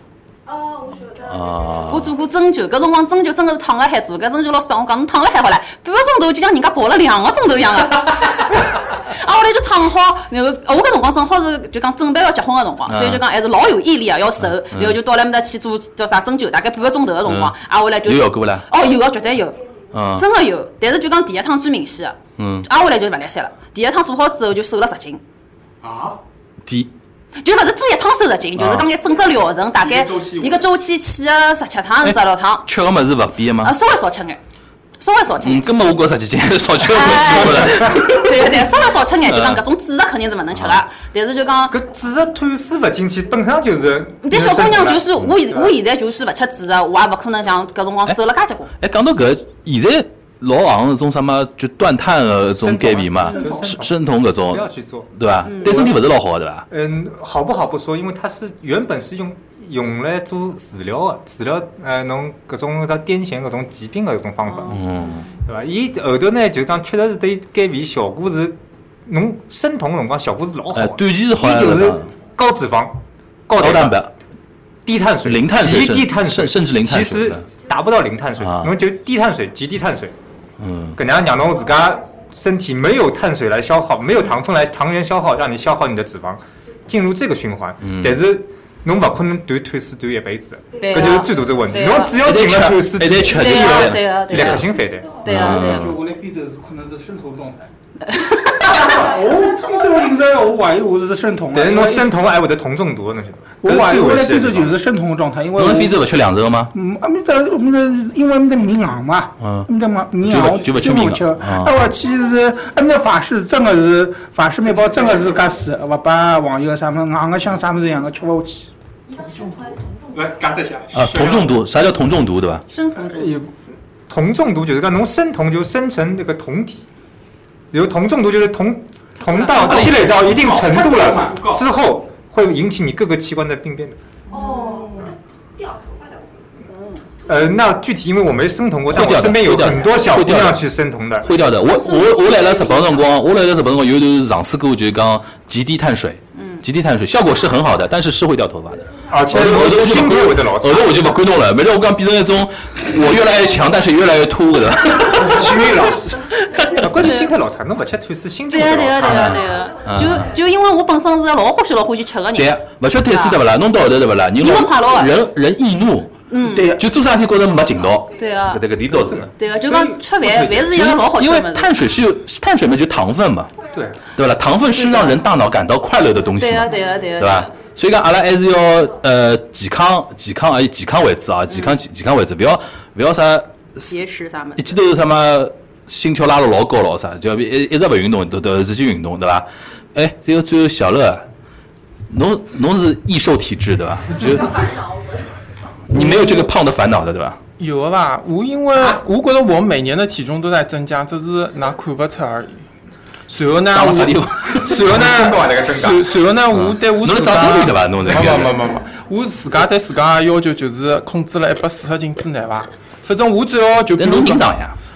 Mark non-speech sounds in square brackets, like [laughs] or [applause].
哦，我晓得。啊我做过针灸，搿辰光针灸真个是躺辣海做，搿针灸老师帮我讲，侬躺辣海好唻，半个钟头就像人家跑了两个钟头一样个。 [laughs] 啊，后来就躺好，然后啊我搿辰光正好是就讲准备要结婚个辰光，所嗯以就讲还是老有毅力啊，要瘦，然后就到了面搭去做叫啥针灸，大概半个钟头个辰光嗯，啊，后来就有效果不啦？哦，有啊，绝对有，嗯真个有，但是就讲第一趟最明显个，嗯，啊，后来就勿来三了，第一趟做好之后就瘦了十斤。啊，第就勿是做一趟瘦十斤，啊就是讲一整只疗程，大概一个周期一个周期去啊个十七趟还是十六趟，吃个物事勿变的啊，吗？稍微少吃眼，稍微少吃嗯，眼。根本我觉着十几斤还 [laughs] 是少嗯吃个物事好了。哎 [laughs] 对对对，稍微少吃眼，就嗯讲啊搿种主食肯定是勿能吃个，但是就讲。搿主食碳水勿进去，本身就是人但生活啦。小姑娘就是我现，我现在就算勿吃主食，我也勿可能像搿辰光瘦了介结棍。哎，讲到搿，现在老行是种什么就断碳的搿种生概酮念嘛生，酮啊生生酮搿不要种，去做。对伐？对身体勿是老好的，对伐？嗯，好不好不说，因为它是原本是用用来做治疗的，治疗呃侬搿种它癫痫搿种疾病的搿种方法，嗯，对伐？伊后头呢就讲确实是对减肥效果是，侬生酮辰光效果是老好哎，的，短期是好伊像就是啥高脂肪、高高蛋蛋白、白，低碳水、零碳水极低碳水，甚甚至零碳水其实的达不到零碳水，啊侬就低碳水、极低碳水，嗯，搿能样让侬自家身体没有碳水来消耗，没有糖分来糖原消耗，让你消耗你的脂肪，进入这个循环。但是侬勿可能断碳水断一辈子，对搿啊就是最大的问题。对啊侬只要进了碳还水得吃之还后，得对吃啊还得吃对啊对立刻啊性反弹。对啊嗯对啊叫。过来非洲是可能是生酮状我哦非态。洲现在 [laughs] 我怀疑我是生酮了啊但是因侬为生酮还会得酮中毒，侬晓得伐？我怀疑我来搿非是最洲危险的就是生酮的状态，因为侬辣我非洲勿吃两肉吗？嗯，阿面搭阿面搭，因为阿面搭米硬嘛，嗯阿面搭嘛米就硬，不我就不吃经米常硬吃。啊啊，我去是阿面搭法式真个是法式面包，真个是介水，勿把黄油啥物事硬个像啥物事一样个吃勿下去。一个生酮还是酮中毒？来解释一下。啊，酮中毒，啥叫酮中毒，对伐？生酮中毒也酮中毒就是讲侬生酮就生成那个酮体，有酮中毒就是酮酮到积累到一定程度了之后，会引起你各个器官的病变的。哦，掉头发的。呃，那具体因为我没生酮过，会但我掉的身边有会掉的很多小会姑掉的娘去生酮的，会掉的。我我我来了日本的辰光，我来了日本的辰光有一段尝试过，就是讲极低碳水，极低碳水效果是很好的，但是是会掉头发的。而且后头我我就心不里会得老后头我就不管侬了，反正我讲变成一种我越来越强，但是越来越秃的。心里老差，啊关键心态老差，侬勿吃碳水，心态对啊会得对老啊对啊差。对啊，就就因为我本身是老欢喜老欢喜吃个嗯对啊人，，勿缺碳水对勿啦？弄到后头对勿啦？人人老不快乐啊人人易怒，嗯，对，就做啥事体觉得没劲道。对啊搿个点倒是呢。对个，就讲吃饭饭是一个老好吃因个为物事。碳水是有碳水嘛，就是糖分嘛，对，对勿啦？糖分是让人大脑感到快乐的东西对嘛啊，对啊对啊。对伐？所以讲，阿拉还是要呃健康、健康还有健康为主啊，健康健健康为主，勿要勿要啥节食啥物一记事？头什么心跳拉了老高咯啥，就要不一一直勿运动，都都直接运动，对伐？哎，这个最后小乐，侬侬是易瘦体质对伐？就你没有这个胖的烦恼的对伐？有的吧，我因为啊我觉得我每年的体重都在增加，只是㑚看不出而已。随后呢，长了我啥地方？随后呢身高还在增加，随随后呢，我对我侬是自长家身体的吧侬在没没没没没，我自家对自家的要求就是控制了一百四十斤之内吧。反正我只要就比但如侬讲人长呀，